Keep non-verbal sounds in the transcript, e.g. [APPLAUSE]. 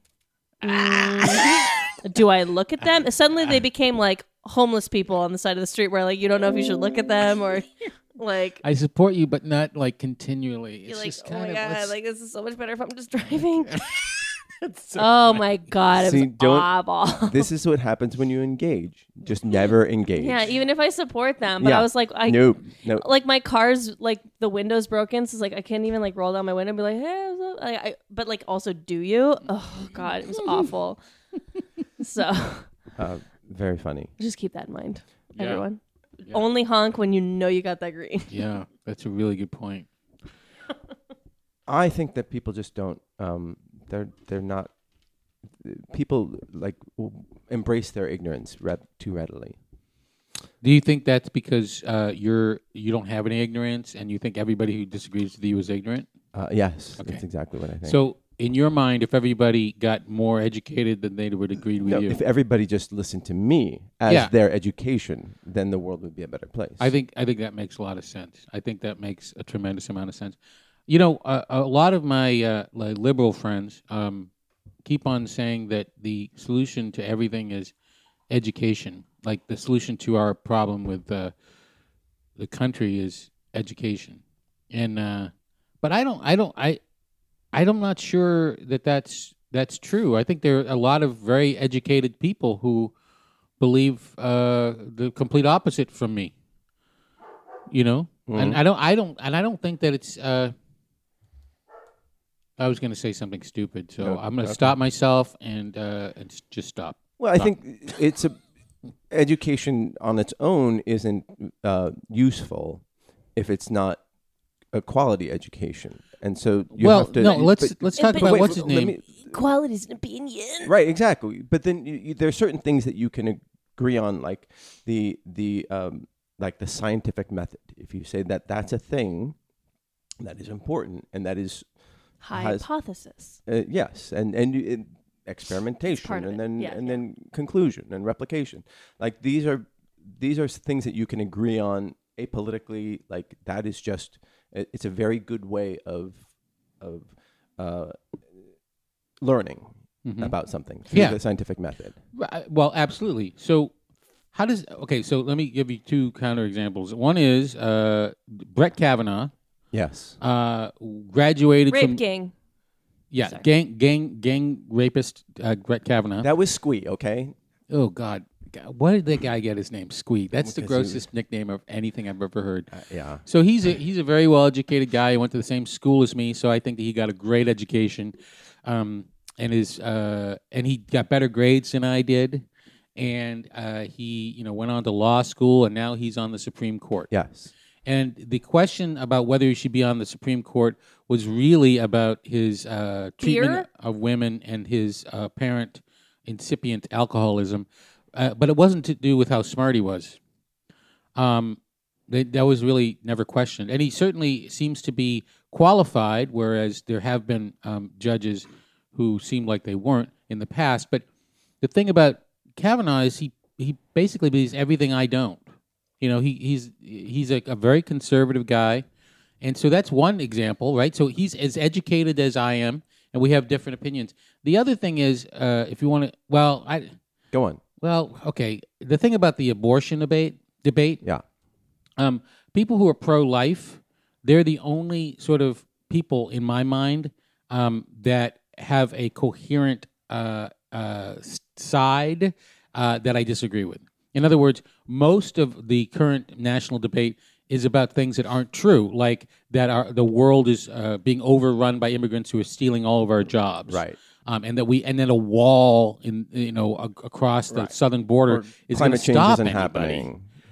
"Mm, do I look at them? Suddenly they became like homeless people on the side of the street where like you don't know if you should look at [LAUGHS] them or like I support you, but not like continually. It's you're like just oh my kind god of let's- like this is so much better if I'm [LAUGHS] just driving. so oh my god, it See, was don't- awful. [LAUGHS] this is what happens when you engage. Just never engage. yeah, even if I support them, but Yeah. I was like I nope. No. like my car's like the window's broken, so it's like I can't even like roll down my window and be like hey, what's up? I, I, but like also do you? Oh god, it was [LAUGHS] awful. so Uh, very funny. just keep that in mind, Yeah. everyone. Only honk when you know you got that [LAUGHS] green. yeah, that's a really good point. I think that people just don't. Um, they're they're not. People like w- embrace their ignorance re- too readily. Do you think that's because uh, you're you don't have any ignorance, and you think everybody who disagrees with you is ignorant? Uh, yes, Okay. that's exactly what I think. So, in your mind, if everybody got more educated, then they would agree with No, you. if everybody just listened to me as Yeah. their education, then the world would be a better place. I think I think that makes a lot of sense. I think that makes a tremendous amount of sense. You know, a, a lot of my uh, li- liberal friends um, keep on saying that the solution to everything is education. Like the solution to our problem with uh, the country is education, and uh, but I don't, I don't, I, I'm not sure that that's that's true. I think there are a lot of very educated people who believe uh, the complete opposite from me. You know, Mm-hmm. and I don't, I don't, and I don't think that it's. Uh, I was going to say something stupid, so I'm going to stop myself and uh, and s- just stop. Well, I think it's a education on its own isn't uh, useful if it's not a quality education, and so you well, have to. eh, no, let's but- let's talk but- about wait, what's his let name. me- Equality's an opinion. right exactly but then you, you, there are certain things that you can agree on like the the um, like the scientific method if you say that that's a thing that is important and that is Has- Hypothesis. uh, yes and and, you, and experimentation part of and it. then Yeah, and yeah. then conclusion and replication like these are these are things that you can agree on apolitically like that is just it- it's a very good way of of uh, learning about something through Yeah. the scientific method Right, Well, absolutely. So, how does okay? So let me give you two counterexamples. One is uh, Brett Kavanaugh Yes. uh, graduated Rape from gang. yeah gang gang gang rapist uh, Brett Kavanaugh. That was Squee, okay? oh God, God, why did that guy get his name? Squeak. That's the Because he was- Uh, grossest nickname of anything I've ever heard. Yeah. So he's a he's a very well educated guy. He went to the same school as me, so I think that he got a great education, um, and his uh, and he got better grades than I did, and uh, he you know went on to law school, and now he's on the Supreme Court. Yes. And the question about whether he should be on the Supreme Court was really about his uh, treatment Beer? of women and his uh, apparent incipient alcoholism, uh, but it wasn't to do with how smart he was. Um, They, that was really never questioned, and he certainly seems to be qualified. Whereas there have been um, judges who seemed like they weren't in the past. But the thing about Kavanaugh is he he basically believes everything I don't. You know, he he's he's a, a very conservative guy, and so that's one example, right? So he's as educated as I am, and we have different opinions. The other thing is, uh, if you want to, well, I. Go on. Well, okay. The thing about the abortion debate debate, Yeah. um, people who are pro-life, they're the only sort of people in my mind um, that have a coherent uh, uh, s- side uh, that I disagree with. In other words, most of the current national debate is about things that aren't true, like that our, the world is uh, being overrun by immigrants who are stealing all of our jobs, Right. Um, and that we and then a wall in you know a, across the southern border is going to climate change stop isn't anybody. happening.